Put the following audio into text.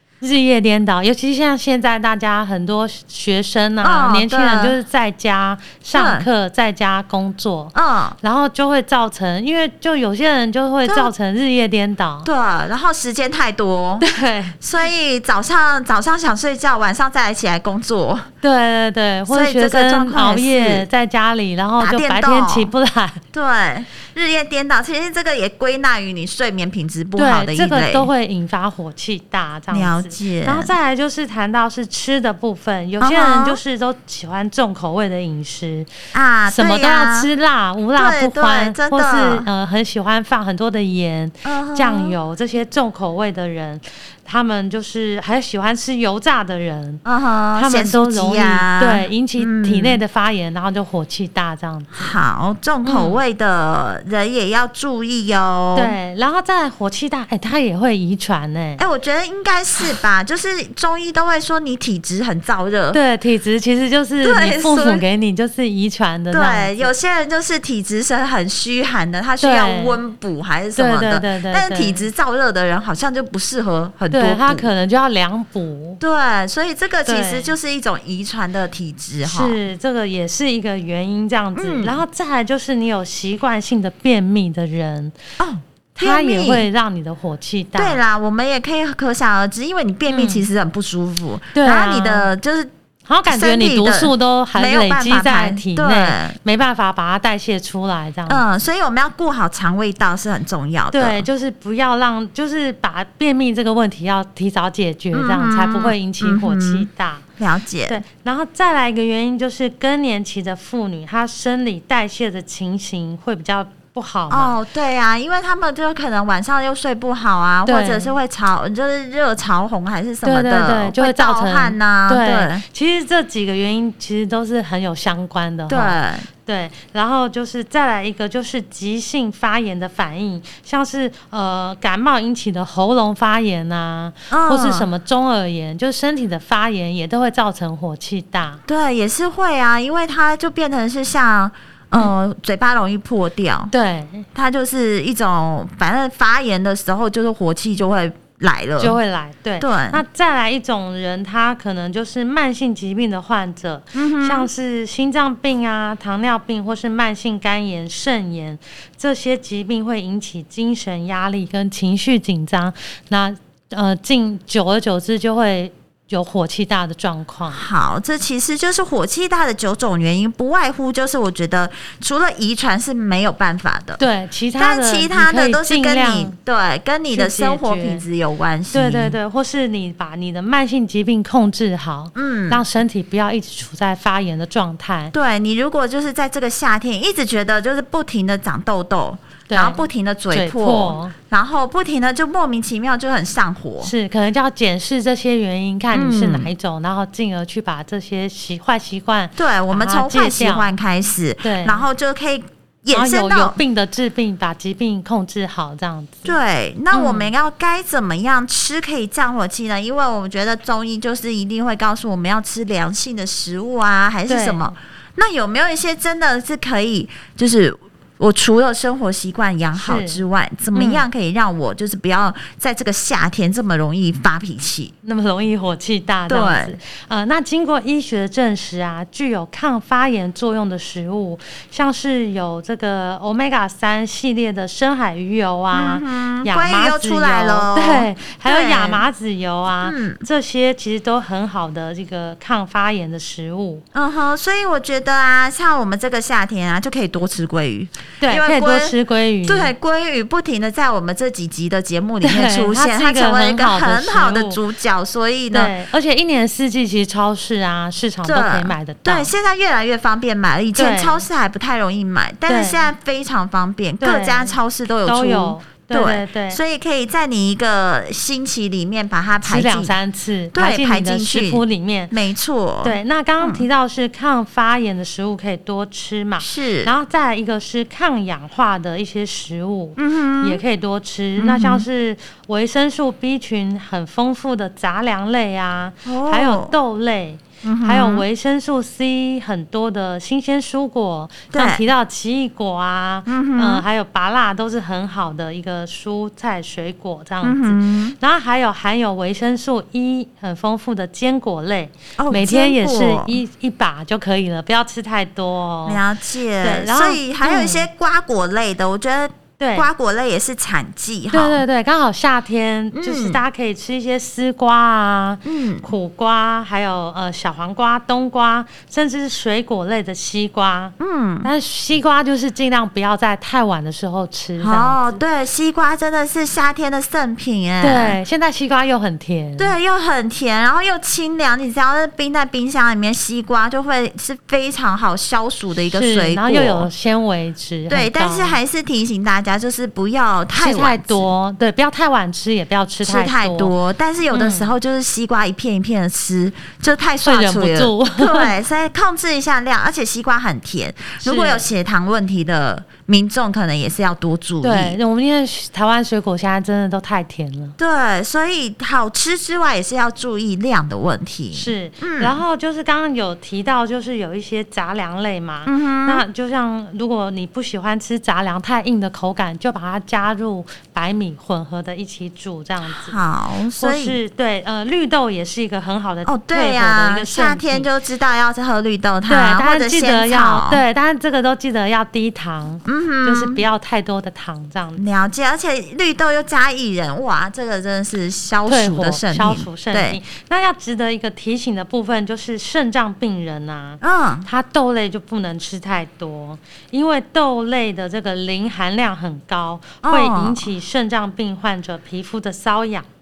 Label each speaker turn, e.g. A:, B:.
A: 日夜颠倒，尤其像现在大家很多学生啊，
B: 哦
A: 年轻人
B: 对
A: 就是在家上课，在家工作，
B: 嗯，
A: 然后就会造成，因为就有些人就会
B: 对啊
A: 造成日夜颠倒。
B: 对，然后时间太多，
A: 对
B: 所以早上早上想睡觉，晚上再来起来工作，
A: 对对对，或
B: 所
A: 者
B: 以这
A: 学
B: 个状
A: 生
B: 况
A: 熬
B: 也是
A: 夜在家里，然后
B: 打
A: 就
B: 电
A: 白
B: 动
A: 天起不来。
B: 对，日夜颠倒。其实这个也归纳于你睡眠品质不好的
A: 对，
B: 一
A: 这个
B: 类。
A: 都会引发火气大这样
B: 了
A: 子。
B: 解
A: 然后再来就是谈到是吃的部分，有些
B: 嗯
A: 人
B: 哼
A: 就是都喜欢重口味的饮食，
B: 啊，
A: 什么
B: 对
A: 都
B: 呀
A: 要，吃辣，无辣
B: 对
A: 不
B: 对
A: 欢，
B: 真
A: 或
B: 的
A: 是呃很喜欢放很多的盐、
B: 嗯哼
A: 酱。油这些重口味的人，他们就是还喜欢吃油炸的人。
B: 嗯哼，
A: 他们
B: 咸
A: 都
B: 酥鸡
A: 容易、
B: 呀
A: 对引起
B: 嗯
A: 体内的发炎，然后就火气大这样子。
B: 好重口味的人也要注意哦。。
A: 嗯对，然后再来火气大，哎、它也会遗传呢、
B: 哎、我觉得应该是吧，就是中医都会说你体质很燥 热，
A: 对，体质其实就是
B: 对
A: 你父
B: 所
A: 母
B: 以
A: 给你就是遗传的那
B: 对，
A: 种。
B: 有些人就是体质是很虚寒的，他需要
A: 对
B: 温补还是什么的。
A: 对对对对
B: 但是
A: 对
B: 体质燥热的人好像就不适合很多
A: 对他
B: 补
A: 可能就要量补，
B: 对，所以这个其实
A: 对
B: 就是一种遗传的体质哈。
A: 是这个也是一个原因这样子。
B: 嗯
A: 然后再来就是你有习惯性的便秘的人，
B: 哦，
A: 他
B: 便秘
A: 也会让你的火气大。
B: 对啦，我们也可以可想而知，因为你便秘
A: 嗯
B: 其实很不舒服，
A: 对啊
B: 然后你的就是
A: 然后感觉
B: 身体
A: 你毒
B: 的
A: 素都还
B: 没有
A: 累
B: 办
A: 积
B: 法
A: 在
B: 排
A: 体
B: 对
A: 内，没办法把它代谢出来这样子。
B: 嗯，所以我们要顾好肠胃道是很重要的。
A: 对，就是不要让，就是把便秘这个问题要提早解决，这样、
B: 嗯哼
A: 才不会引起火气大。
B: 了解。
A: 对，然后再来一个原因就是更年期的妇女，她生理代谢的情形会比较不好嘛。
B: 哦，对啊，因为他们就可能晚上又睡不好啊，
A: 对
B: 或者是会潮，就是热潮红还是什
A: 对
B: 么
A: 对
B: 的，
A: 对，就
B: 会
A: 造
B: 盗
A: 成
B: 汗呐、
A: 对，嗯
B: 对
A: 其实这几个原因其实都是很有相关的
B: 对
A: 哈。对，然后就是再来一个就是急性发炎的反应，像是呃感冒引起的喉咙发炎啊，
B: 嗯
A: 或是什么中耳炎，就是身体的发炎也都会造成火气大。
B: 对，也是会啊，因为它就变成是像。呃，嘴巴容易破掉，
A: 对，
B: 它就是一种，反正发炎的时候就是火气就会来了，
A: 就会来。对，
B: 对
A: 那再来一种人，他可能就是慢性疾病的患者，
B: 嗯
A: 像是心脏病啊、糖尿病或是慢性肝炎、肾炎这些疾病会引起精神压力跟情绪紧张，那呃，进久而久之就会有火气大的状况。
B: 好，这其实就是火气大的九种原因，不外乎就是我觉得除了遗传是没有办法的，
A: 对，其他
B: 但
A: 的
B: 其他
A: 你可
B: 的
A: 以
B: 都是
A: 尽
B: 跟
A: 量
B: 你嗯对跟你的
A: 去解
B: 生活
A: 决
B: 品质有关系。
A: 对对，对，或是你把你的慢性疾病控制好，
B: 嗯，
A: 让身体不要一直处在发炎的状态。
B: 对你如果就是在这个夏天一直觉得就是不停的长痘痘，
A: 对
B: 然后不停的嘴
A: 嘴
B: 破，
A: 破
B: 然后不停的就莫名其妙就很上火。
A: 是，可能就要检视这些原因，看
B: 嗯
A: 你是哪一种，然后进而去把这些习坏习惯，
B: 对，我们
A: 把它
B: 从
A: 戒
B: 坏习
A: 掉
B: 惯开始，
A: 对
B: 然后就可以
A: 然后
B: 延伸
A: 有有
B: 到
A: 病的治病，把疾病控制好，这样子。
B: 对，那我们要该怎么样吃可以降火气呢？因为我们觉得中医就是一定会告诉我们要吃凉性的食物啊，还是
A: 对
B: 什么？那有没有一些真的是可以，就是我除了生活习惯养好
A: 是
B: 之外，怎么样可以让我就是不要在这个夏天这么容易发脾气？
A: 那么容易火气大这样子
B: 对，
A: 呃，那经过医学证实啊，具有抗发炎作用的食物，像是有这个 omega 三系列的深海鱼油啊，
B: 嗯哼
A: 亚
B: 鲑鱼
A: 麻
B: 又
A: 籽
B: 出
A: 油，
B: 来了
A: 对，还有
B: 对
A: 亚麻籽油啊，
B: 嗯
A: 这些其实都很好的这个抗发炎的食物。
B: 嗯哼，所以我觉得啊，像我们这个夏天啊，就可以多吃鲑鱼，
A: 对，
B: 因为
A: 可以多
B: 鲑
A: 吃鲑鱼，
B: 对，鲑鱼不停的在我们这几集的节目里面
A: 对
B: 出现，它
A: 它是一个
B: 成为一个
A: 很好的
B: 很好的
A: 食物
B: 主角，所以呢，
A: 对，而且一年四季其实超市啊、市场都
B: 这
A: 可以买得到。
B: 对，现在越来越方便买了，以前
A: 对
B: 超市还不太容易买，但是
A: 对
B: 现在非常方便，
A: 对
B: 各家超市都有出。
A: 都有，对对对，
B: 所以可以在你一个星期里面把它排
A: 吃两
B: 进。
A: 三次，
B: 对
A: 排进
B: 排
A: 你的
B: 进去嗯
A: 食谱里面。
B: 没错，，
A: 对，那刚刚提到是抗发炎的食物可以多吃嘛，
B: 是。
A: 然后再来一个是抗氧化的一些食物，
B: 嗯
A: 也可以多吃。那像是维生素 B 群很丰富的杂粮类啊，
B: 哦嗯
A: 还有豆类。还有维生素 C 很多的新鲜蔬果，
B: 对
A: 像提到奇异果啊，嗯、还有芭辣都是很好的一个蔬菜水果这样
B: 嗯
A: 子。然后还有含有维生素 E 很丰富的坚果类，
B: 哦
A: 每天也是
B: 坚果
A: 一一把就可以了，不要吃太多哦。
B: 了解
A: 对，然后嗯
B: 所以还有一些瓜果类的，我觉得
A: 对
B: 瓜果类也是产季哈。
A: 对对对，刚好夏天、就是
B: 嗯
A: 大家可以吃一些丝瓜啊、
B: 嗯，
A: 苦瓜，还有呃小黄瓜、冬瓜，甚至是水果类的西瓜。嗯，但是西瓜就是尽量不要在太晚的时候吃。这样
B: 哦，对，西瓜真的是夏天的圣品哎。
A: 对，现在西瓜又很甜。
B: 对，又很甜，然后又清凉。你只要是冰在冰箱里面，西瓜就会是非常好消暑的一个
A: 是
B: 水果。
A: 然后又有纤维质很高。
B: 对，但是还是提醒大家，就是不要太
A: 吃太
B: 晚吃
A: 多，对，不要太晚吃，也不要吃
B: 吃太
A: 多。嗯
B: 多，但是有的时候就是西瓜一片一片的吃，就太
A: 会
B: 刷
A: 忍
B: 嘴
A: 不
B: 了。
A: 住
B: 对，所以控制一下量，而且西瓜很甜。如果
A: 是
B: 有血糖问题的民众，可能也是要多注意。
A: 对，我们现在台湾水果现在真的都太甜了。
B: 对，所以好吃之外，也是要注意量的问题。，
A: 是，
B: 嗯
A: 然后就是刚刚有提到，就是有一些杂粮类嘛，
B: 嗯
A: 那就像如果你不喜欢吃杂粮太硬的口感，就把它加入白米混合的一起煮这样子。
B: 好，所
A: 或
B: 以
A: 是对，呃，绿豆也是一个很好的
B: 哦，对
A: 呀、
B: 呀、
A: 一个圣
B: 夏天
A: 品
B: 就知道要喝绿豆
A: 对，
B: 汤或
A: 大
B: 者
A: 家记得
B: 仙
A: 要
B: 草。嗯
A: 对，但是这个都记得要低糖，就是不要太多的糖这样子。
B: 了解，而且绿豆又加薏仁，哇，这个真的是消
A: 退
B: 暑
A: 火
B: 的圣品，
A: 消暑圣
B: 对
A: 品，。那要值得一个提醒的部分就是肾脏病人啊，
B: 嗯，
A: 它豆类就不能吃太多，因为豆类的这个磷含量很高，
B: 哦
A: 会引起肾脏病患者皮肤的瘙痒。